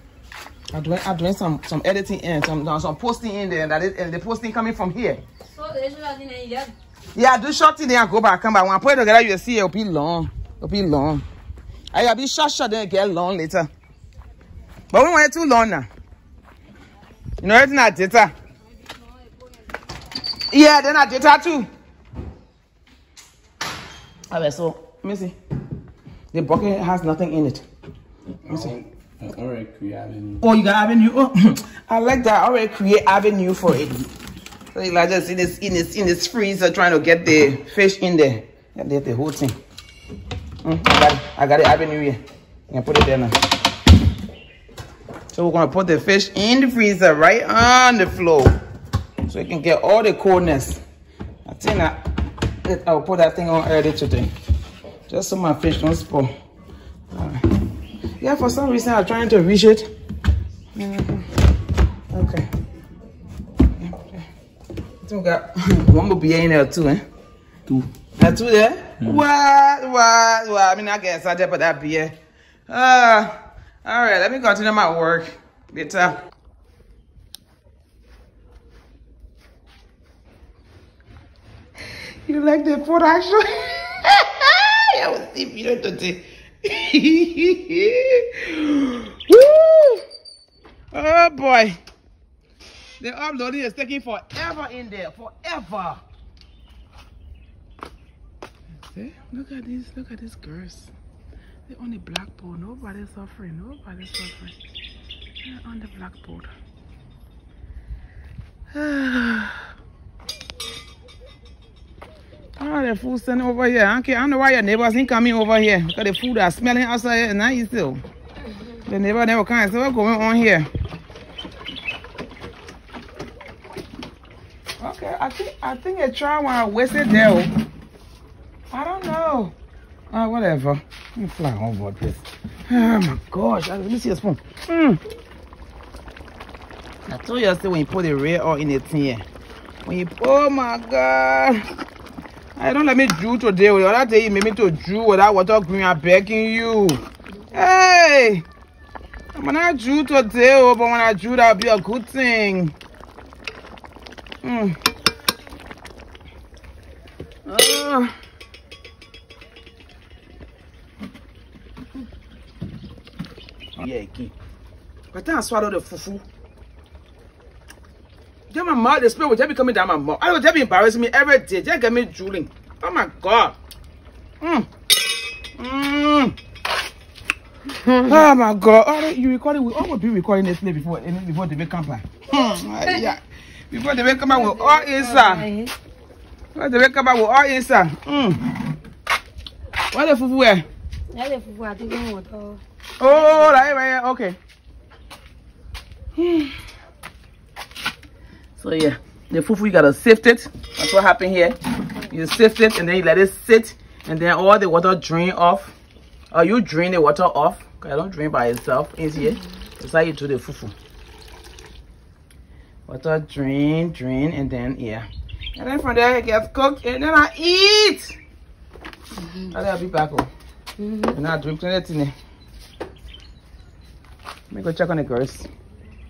I'm doing, I'm doing some some editing in some some posting in there that is, and the posting coming from here. So should have been in yet. Yeah, do short thing then I go back, come back. When I put it together, you'll see it'll be long. It'll be long. I gotta be short, short, then get long later. But we want it too long now. You know, it's not data. Yeah, then not data too. Alright, so let me see. The bucket has nothing in it. Let me see. Alright, create avenue. Oh, you got avenue. Oh, I like that. I already create avenue for it. So Elijah is in his in his in his freezer trying to get the fish in there. Yeah, there's the whole thing. Mm, I got it. I got the avenue here. You can put it there now. So we're gonna put the fish in the freezer right on the floor. So you can get all the coldness. I think I, I'll put that thing on early today. Just so my fish don't spoil. Yeah, for some reason I'm trying to reach it. Okay. I think we got one more beer in there too, eh? Two. That two there? What? What? What? I mean, I guess I did put that beer. Uh, all right, let me continue my work. Later. You like the production? I was see video today. Oh boy. The uploading is taking forever in there. Forever. See? Look at this. Look at these girls. They're on the blackboard. Nobody's suffering. Nobody's suffering. They're on the blackboard. Ah. Oh, the food standing over here. I, I don't know why your neighbors ain't coming over here. Because the food are smelling outside here. Nice still. The neighbor never comes. So what's going on here? Okay, I think I think a try when I wasted there. I don't know. Uh, whatever. Let me fly overboard, please. Oh my gosh. Let me see a spoon. Mm. I told you I said when you put the red oil in the tin. When you, oh my God. I don't let me drew today. The other day you made me to drew without water green. I'm begging you. Hey. I'm not drew today, oh, but when I drew, that'll be a good thing. Mm. Ah. Yeah, again. By the time I swallow the fufu, then my mouth, the spirit will just be coming down my mouth. I will just be embarrassing me every day. Just get me drooling. Oh my God. Mm. Mm. oh my God. Oh, you recording? We almost be recording this play before before the come back. Hmm. Yeah. Before the come back, we all inside. Before the come back, we all inside. Mm. What the fufu where? Yeah, the fufu I think I want to. Oh, right, right, okay. So yeah, the fufu you gotta sift it. That's what happened here. You sift it and then you let it sit and then all the water drain off. Or you drain the water off. I don't drain by itself. Easier. That's how you do the fufu. Water drain, drain, and then yeah. And then from there it gets cooked and then I eat. Mm -hmm. I'll be back home. Mm -hmm. And I drink there. Let me go check on the girls.